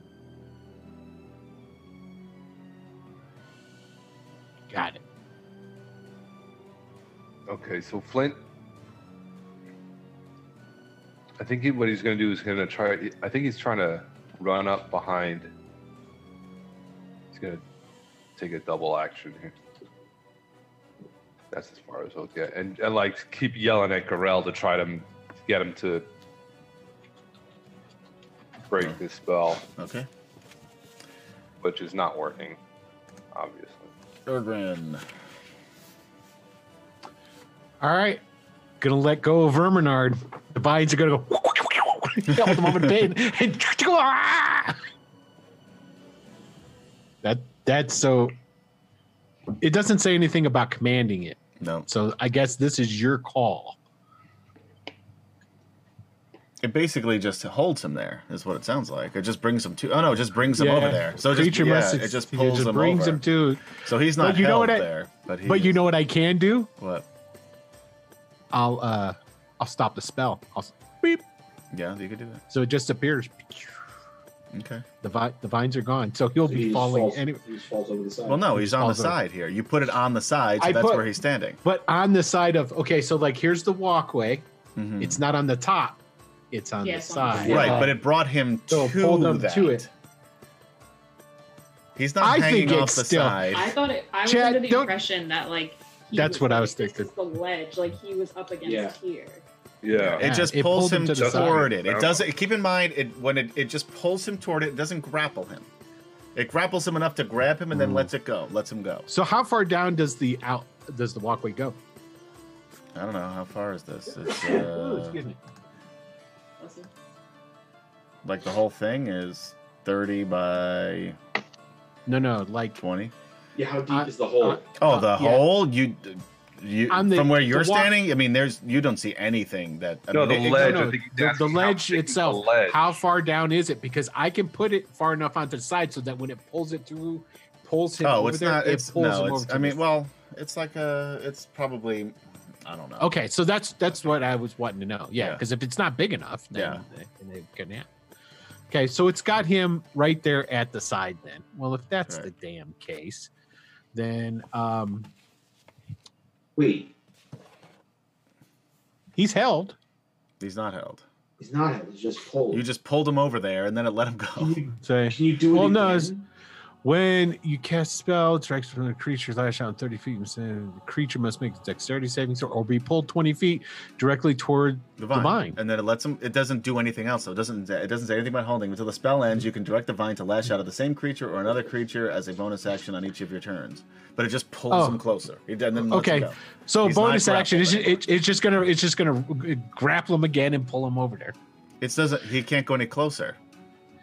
Got it. Okay, so Flint. I think he, what he's going to do is going to try. I think he's trying to run up behind. He's going to take a double action here. That's as far as he'll get, and, and like keep yelling at Gorell to try to m- get him to break this spell, Okay. which is not working, obviously. Ergrin. All right. Gonna let go of Verminard. The vines are gonna go hold them up in pain. And that that's so it doesn't say anything about commanding it. No. So I guess this is your call. It basically just holds him there, is what it sounds like. It just brings him to. Oh no, it just brings him over there. So it just, creature yeah, must- it just pulls him brings over. him to so he's not But you know held what I- there, but he. But you is- know what I can do? what? I'll uh I'll stop the spell. I'll Yeah, you could do that. So it just appears. Okay. The, vi- the vines are gone, so he'll He be just falling falls- anyway. He just falls over the side. Well, no, he's on the falls over. side here. You put it on the side, so Oh, I that's put- where he's standing. But on the side of okay, so like here's the walkway. Mhm. It's not on the top. It's on Yeah, the it's on the side. side. right, but it brought him So to pulled him that. to it. He's not I hanging think off it's the still- side. I thought it. I was Chad, under the don't- impression that like. He That's what I was this thinking. is the ledge, like he was up against Yeah. here. Yeah. it just it pulls pulled him him, to the side. toward it. It Wow. doesn't. Keep in mind, it when it, it just pulls him toward it. It doesn't grapple him. It grapples him enough to grab him and then Mm. lets it go. Lets him go. So how far down does the out does the walkway go? I don't know how far is this. It's Ooh, uh, excuse me. Bless him. like the whole thing is thirty by No, no, like twenty. Yeah, how deep I- is the hole? I- Oh, Uh, the yeah. hole you. You, On the- from where the you're walk- standing, I mean, there's you don't see anything that. I No, mean, the it- it- ledge. no, no, I think he's the, the asking how ledge thick is the itself. ledge. How far down is it? Because I can put it far enough onto the side so that when it pulls it through, pulls him Oh, over it's there, not. it It's pulls no. him It's. over. to I mean, the- well, it's like a. It's probably. I don't know. Okay, so that's that's what I was wanting to know. Yeah, Yeah. because if it's not big enough, Yeah. then they- then they can yeah. Okay, so it's got him right there at the side. Then, well, if that's the damn case, then um Wait, he's held. He's not held. he's not held. He's just pulled. You just pulled him over there, and then it let him go. Can you, So can you do it Well, no, again? it's- when you cast spell, strikes from the creature's lash out thirty feet. and so The creature must make a dexterity saving throw or be pulled twenty feet directly toward. The vine. vine. and then it lets him. It doesn't do anything else. So it doesn't. It doesn't say anything about holding until the spell ends. You can direct the vine to lash out at the same creature or another creature as a bonus action on each of your turns. But it just pulls Oh. him closer. He doesn't. then lets Okay. him go. So He's not bonus action. It's, grappled it, it's just gonna it's just gonna uh, grapple him again and pull him over there. It doesn't. He can't go any closer.